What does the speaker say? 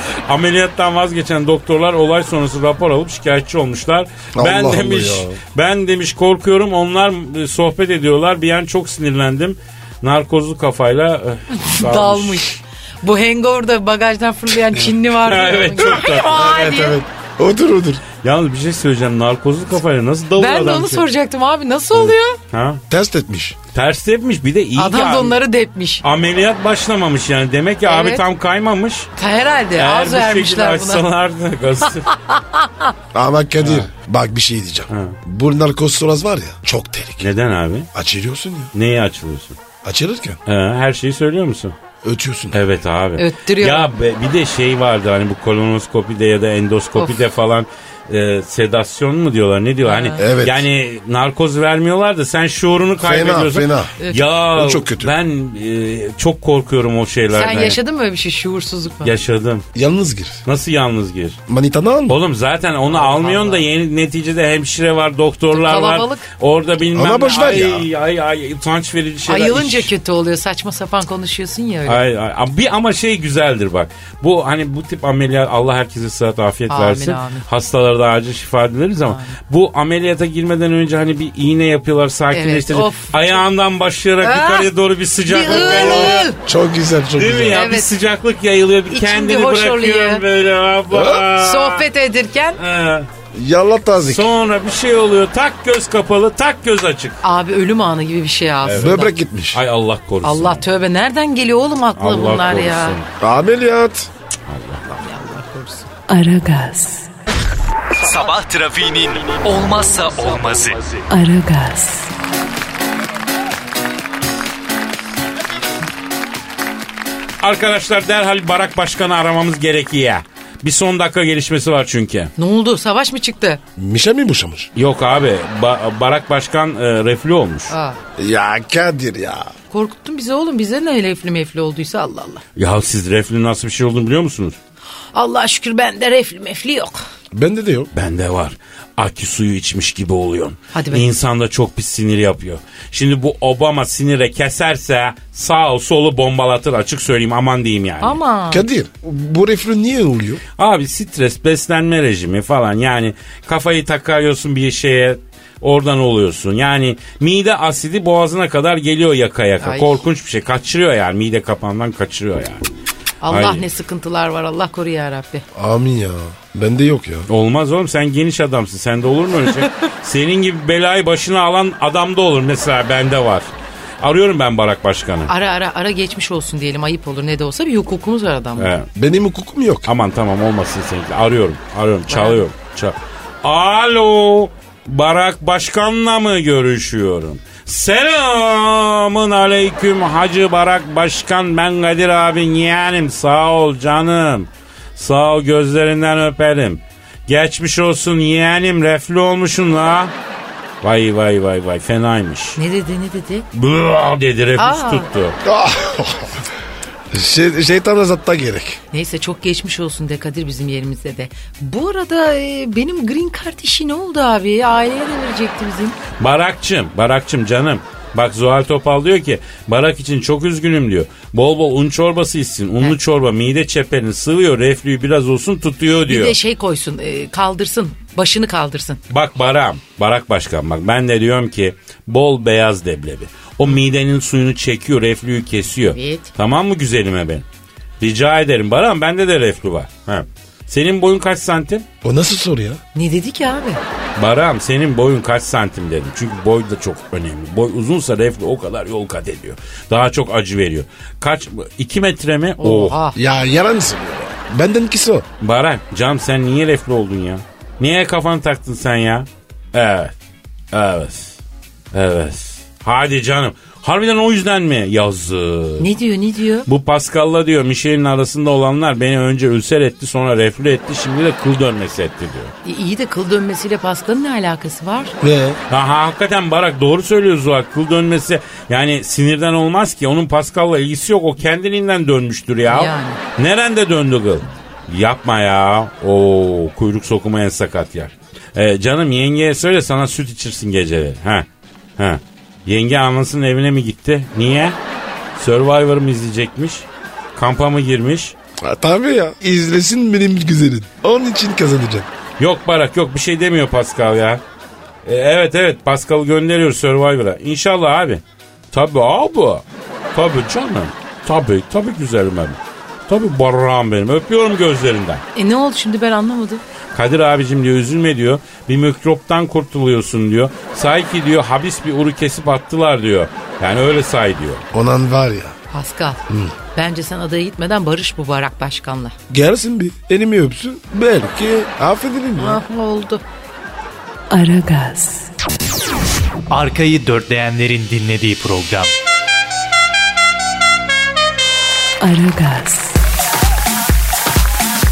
Ameliyattan vazgeçen doktorlar olay sonrası rapor alıp şikayetçi olmuşlar. ben Allah demiş Allah ya. ben demiş korkuyorum. Onlar e, sohbet ediyorlar. Bir an çok sinirlendim. Narkozlu kafayla e, Dalmış. Bu hangover'da bagajdan fırlayan Çinli var. ya. Evet, çok tatlı. Vay Evet diye. evet. Odur odur. Yalnız bir şey söyleyeceğim. Narkozlu kafayla nasıl davul Ben de adam onu şey- soracaktım abi nasıl oluyor? Ha? Test etmiş. Ters tepmiş bir de iyi ki Adam abi- da onları depmiş. Ameliyat başlamamış yani. Demek ki abi Evet. tam kaymamış. Herhalde Eğer az bu şekilde vermişler buna. açsalardı gazı. Ama Kadir bak bir şey diyeceğim. Bu narkoz var ya çok tehlikeli. Neden abi? Açılıyorsun ya. Neye açılıyorsun? Açılırken Ee, her şeyi söylüyor musun? ötüyorsun. Evet abi. Öttürüyor. Ya be- bir de şey vardı hani bu kolonoskopide ya da endoskopide falan e, sedasyon mu diyorlar ne diyor hani Evet. yani narkoz vermiyorlar da sen şuurunu kaybediyorsun. fena. Ya O çok kötü. ben e, çok korkuyorum o şeylerden. Sen yaşadın mı öyle bir şey şuursuzluk mu? Yaşadım. Yalnız gir. Nasıl yalnız gir? Manitanı alma. Oğlum zaten onu almıyorsun da yeni neticede hemşire var, doktorlar var. Kalabalık. Orada bilmem Ama boş ver ay, ya. ay ay utanç verici şeyler. Ayılınca İş- kötü oluyor saçma sapan konuşuyorsun ya öyle. Ay, ay, Ama bir ama şey güzeldir bak. Bu hani bu tip ameliyat Allah herkese sıhhat afiyet Amin, versin. amin. Hastalara da acil şifa dileriz ama bu ameliyata girmeden önce hani bir iğne yapıyorlar sakinleştirici. Evet, of. Ayağından başlayarak Ah! yukarıya doğru bir Bir sıcaklık yayılıyor. ığıl. Çok güzel çok Değil mi güzel. ya? Bir Evet. sıcaklık yayılıyor. Bir İçim kendini bir hoş bırakıyor oluyor. böyle. Abla. Sohbet edirken Ha. Yallah tazik. Sonra bir şey oluyor. Tak göz kapalı, tak göz açık. abi ölüm anı gibi bir şey aslında. Böbrek gitmiş. Ay Allah korusun. Allah tövbe nereden geliyor oğlum aklına Allah bunlar korusun. ya. Ameliyat. Aragaz, Sabah trafiğinin olmazsa olmazı. Aragaz, Arkadaşlar derhal Barak Başkan'ı aramamız gerekiyor. Bir son dakika gelişmesi var çünkü. Ne oldu savaş mı çıktı? Mişe mi boşamış? Yok abi Ba- Barak Başkan e, reflü olmuş. Aa, Ya Kadir ya. korkuttun bizi oğlum bize ne lefli mefli olduysa Allah Allah. Ya siz reflü nasıl bir şey olduğunu biliyor musunuz? Allah şükür bende refli mefli yok. Bende de yok. Bende var. Akü suyu içmiş gibi oluyorsun. Hadi be. İnsanda çok pis sinir yapıyor. Şimdi bu Obama sinire keserse sağ solu bombalatır açık söyleyeyim aman diyeyim yani. Ama Kadir bu reflü niye oluyor? Abi stres, beslenme rejimi falan yani kafayı takıyorsun bir şeye oradan oluyorsun. Yani mide asidi boğazına kadar geliyor yaka yaka. Ay. Korkunç bir şey. Kaçırıyor yani. Mide kapandan kaçırıyor yani. Allah Ay. ne sıkıntılar var Allah koru ya Rabbi. Amin ya. Bende yok ya. Olmaz oğlum sen geniş adamsın. Sende olur mu öyle şey? Senin gibi belayı başına alan adamda olur mesela bende var. Arıyorum ben Barak Başkan'ı. Ara ara ara geçmiş olsun diyelim ayıp olur ne de olsa bir hukukumuz var adamın. Evet. Benim hukukum yok. Aman tamam olmasın seninki. Arıyorum, arıyorum, çalıyorum. Çal. Alo, Barak Başkan'la mı görüşüyorum? Selamın aleyküm Hacı Barak Başkan. Ben Kadir abin yeğenim. Sağ ol canım. Sağ ol gözlerinden öperim. Geçmiş olsun yeğenim reflü olmuşsun la. Vay vay vay vay fenaymış. Ne dedi ne dedi? Bıa dedi reflüs Aa. tuttu. Şey, şeytan azatta gerek. Neyse çok geçmiş olsun de Kadir bizim yerimizde de. Bu arada e, benim green card işi ne oldu abi? Aileye de verecekti bizim. Barakçım, Barakçım canım. Bak Zuhal Topal diyor ki Barak için çok üzgünüm diyor. Bol bol un çorbası içsin. Unlu çorba mide çeperini sıvıyor. Reflüyü biraz olsun tutuyor Bir diyor. de şey koysun e, kaldırsın başını kaldırsın. Bak Baram, Barak Başkan bak ben de diyorum ki bol beyaz leblebi. O midenin suyunu çekiyor, reflüyü kesiyor. Evet. Tamam mı güzelime ben? Rica ederim Baram bende de reflü var. Ha. Senin boyun kaç santim? O nasıl soru ya? Ne dedi ki abi? Baram senin boyun kaç santim dedim. Çünkü boy da çok önemli. Boy uzunsa reflü o kadar yol kat ediyor. Daha çok acı veriyor. Kaç? 2 metre mi? Oha. Ya yalan soruyor. Benden ikisi o. Baran cam sen niye reflü oldun ya? Niye kafanı taktın sen ya? Evet. Evet. Evet. Hadi canım. Harbiden o yüzden mi? Yazık. Ne diyor ne diyor? Bu Pascal'la diyor Michel'in arasında olanlar beni önce ülser etti sonra reflü etti şimdi de kıl dönmesi etti diyor. E, iyi de kıl dönmesiyle Pascal'ın ne alakası var? Ve Aha, hakikaten Barak doğru söylüyor Zuhal. Kıl dönmesi yani sinirden olmaz ki. Onun Pascal'la ilgisi yok. O kendiliğinden dönmüştür ya. Yani. Nerede döndü kıl? Yapma ya. Oo, kuyruk sokuma en sakat yer. Ee, canım yengeye söyle sana süt içirsin geceleri. Ha. Ha. Yenge anasının evine mi gitti? Niye? Survivor mı izleyecekmiş? Kampa mı girmiş? Ha, tabii ya. İzlesin benim güzelim. Onun için kazanacak. Yok Barak yok bir şey demiyor Pascal ya. E, evet evet Pascal'ı gönderiyor Survivor'a. İnşallah abi. Tabi abi. Tabi canım. Tabi tabi güzelim benim. Tabi barrağım benim. Öpüyorum gözlerinden. E ne oldu şimdi ben anlamadım. Kadir abicim diyor üzülme diyor. Bir mikroptan kurtuluyorsun diyor. Say ki diyor habis bir uru kesip attılar diyor. Yani öyle say diyor. Onan var ya. Pascal. Bence sen adaya gitmeden barış bu barak başkanla. Gelsin bir elimi öpsün. Belki affedelim ya. Ah oldu. Aragaz, Arkayı dörtleyenlerin dinlediği program. Aragaz,